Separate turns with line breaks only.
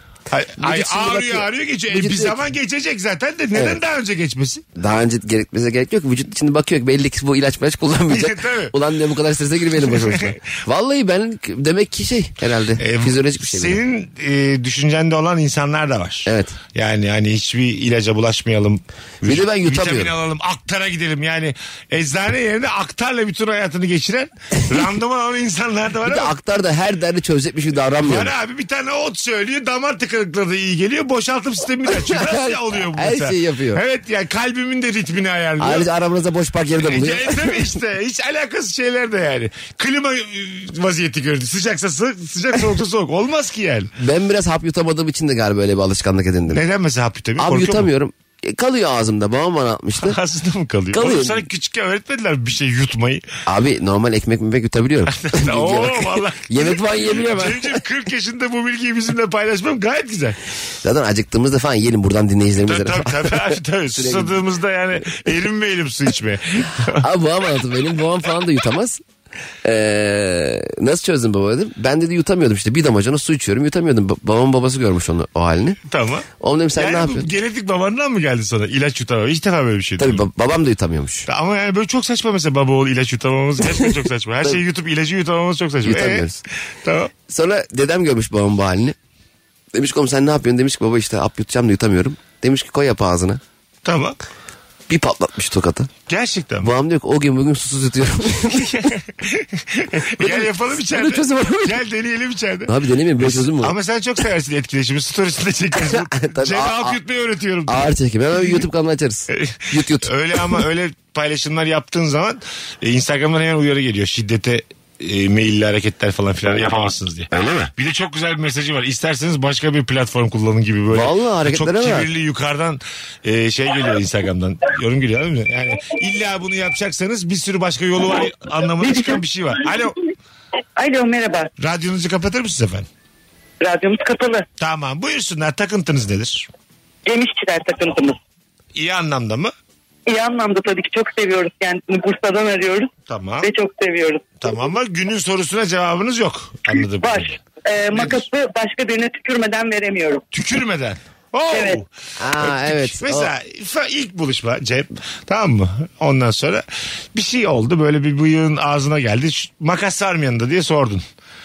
Ay, ay,
Vücut şimdi
ağrıyor
bakıyor.
ağrıyor geçiyor. E,
Vücut
bir
diyor ki-
zaman geçecek zaten de neden
Evet.
daha önce geçmesin?
Daha önce gerekmese gerek yok. Vücut içinde bakıyor ki belli ki bu ilaç ilaç kullanmayacak.
Tabii.
Ulan diyor bu kadar strese girmeyelim boş boşuna. Vallahi ben demek ki şey herhalde
E,
fizyolojik bir şey. bu.
Senin e, düşüncende olan insanlar da var.
Evet.
Yani hani hiçbir ilaca bulaşmayalım.
Bir de ben
Vit-
yutamıyorum.
Vitamin alalım, aktara gidelim. Yani eczane yerine aktarla bütün hayatını geçiren randıman olan insanlar da var
Bir de
ama
aktar da her derdi çözecekmiş gibi davranmıyor.
var abi bir tane ot söylüyor damar tıkanıklığı da iyi geliyor boşaltım sistemi de açıyor. Nasıl oluyor bu
Her
mesela?
şeyi yapıyor.
Evet yani kalbimin de ritmini ayarlıyor.
Ayrıca aramızda boş park yeri de buluyor.
E, Değil mi işte? Hiç alakası şeyler de yani. Klima e, vaziyeti gördü. Sıcaksa sıcak, sıcak soğuksa soğuk. Olmaz ki yani.
ben biraz hap yutamadığım için de galiba böyle bir alışkanlık edindim.
Neden mesela hap yutabiliyor?
Abi
Korkuyor mu?
yutamıyorum. E, kalıyor ağzımda. Babam bana atmıştı.
Ağzında mı kalıyor?
Kalıyor.
Oğlum sana küçükken öğretmediler mi bir şey yutmayı.
Abi normal ekmek memek yutabiliyorum. Bilgiye
Oo
bak.
valla.
Yemek falan yiyebiliyorum ben.
Cemciğim 40 yaşında bu bilgiyi bizimle paylaşmam gayet güzel.
Zaten acıktığımızda falan yiyelim buradan dinleyicilerimize.
Tabii tabii tabii. abi, tabii. Susadığımızda yani erinmeyelim su içmeye.
Abi babam anlattı benim babam falan da yutamaz. Ee, nasıl çözdün baba dedim. Ben dedi yutamıyordum işte bir damacana su içiyorum yutamıyordum. Ba- babamın babası görmüş onu o halini.
tamam.
Oğlum dedim sen
yani
ne
bu
yapıyorsun?
Genetik babandan mı geldi sana ilaç yutamam? İlk defa böyle bir şey
Tabii
duydum.
ba- babam da yutamıyormuş.
Ama yani böyle çok saçma mesela baba oğul ilaç yutamamız gerçekten çok saçma. Her şeyi yutup ilacı yutamamız çok saçma.
Yutamıyoruz.
Ee, tamam.
Sonra dedem görmüş babamın bu halini. Demiş ki oğlum sen ne yapıyorsun? Demiş ki baba işte hap yutacağım da yutamıyorum. Demiş ki koy hap ağzına.
Tamam.
Bir patlatmış tokatı.
Gerçekten.
Babam diyor ki o gün bugün susuz yutuyorum.
E, Gel yapalım içeride.
Bunun çözümü var mı?
Gel deneyelim içeride.
Abi denemiyorum böyle çözüm mü?
Ama sen çok seversin etkileşimi. Stories'inde çekeriz.
Tabii,
Cem
a-
halk
a-
yutmayı öğretiyorum.
Ağır çekim. Hemen bir YouTube kanalı açarız.
E,
Yut yut.
öyle ama öyle paylaşımlar yaptığın zaman e, Instagram'dan hemen uyarı geliyor. Şiddete e, meyilli hareketler falan filan yapamazsınız diye. Öyle mi? Bir de çok güzel bir mesajı var. İsterseniz başka bir platform kullanın gibi böyle.
Vallahi hareketlere
Çok
bak.
kibirli yukarıdan e, şey geliyor Instagram'dan. Yorum geliyor değil mi? Yani illa bunu yapacaksanız bir sürü başka yolu var anlamına çıkan bir şey var. Alo.
Alo merhaba.
Radyonuzu kapatır mısınız efendim?
Radyomuz kapalı.
Tamam buyursunlar takıntınız nedir?
Gemişçiler takıntımız.
İyi anlamda mı?
İyi anlamda tabii ki çok seviyoruz kendisini. Bursa'dan arıyoruz
Tamam.
ve çok seviyoruz.
Tamam ama günün sorusuna cevabınız yok. Anladım.
Var. Ee, makası başka birine tükürmeden veremiyorum.
Tükürmeden. Oo.
Evet.
Aa
Öptük.
evet.
E, Mesela fa- ilk buluşma Cem tamam mı? Ondan sonra bir şey oldu böyle bir bıyığın ağzına geldi. Şu- Makas var mı yanında diye sordun.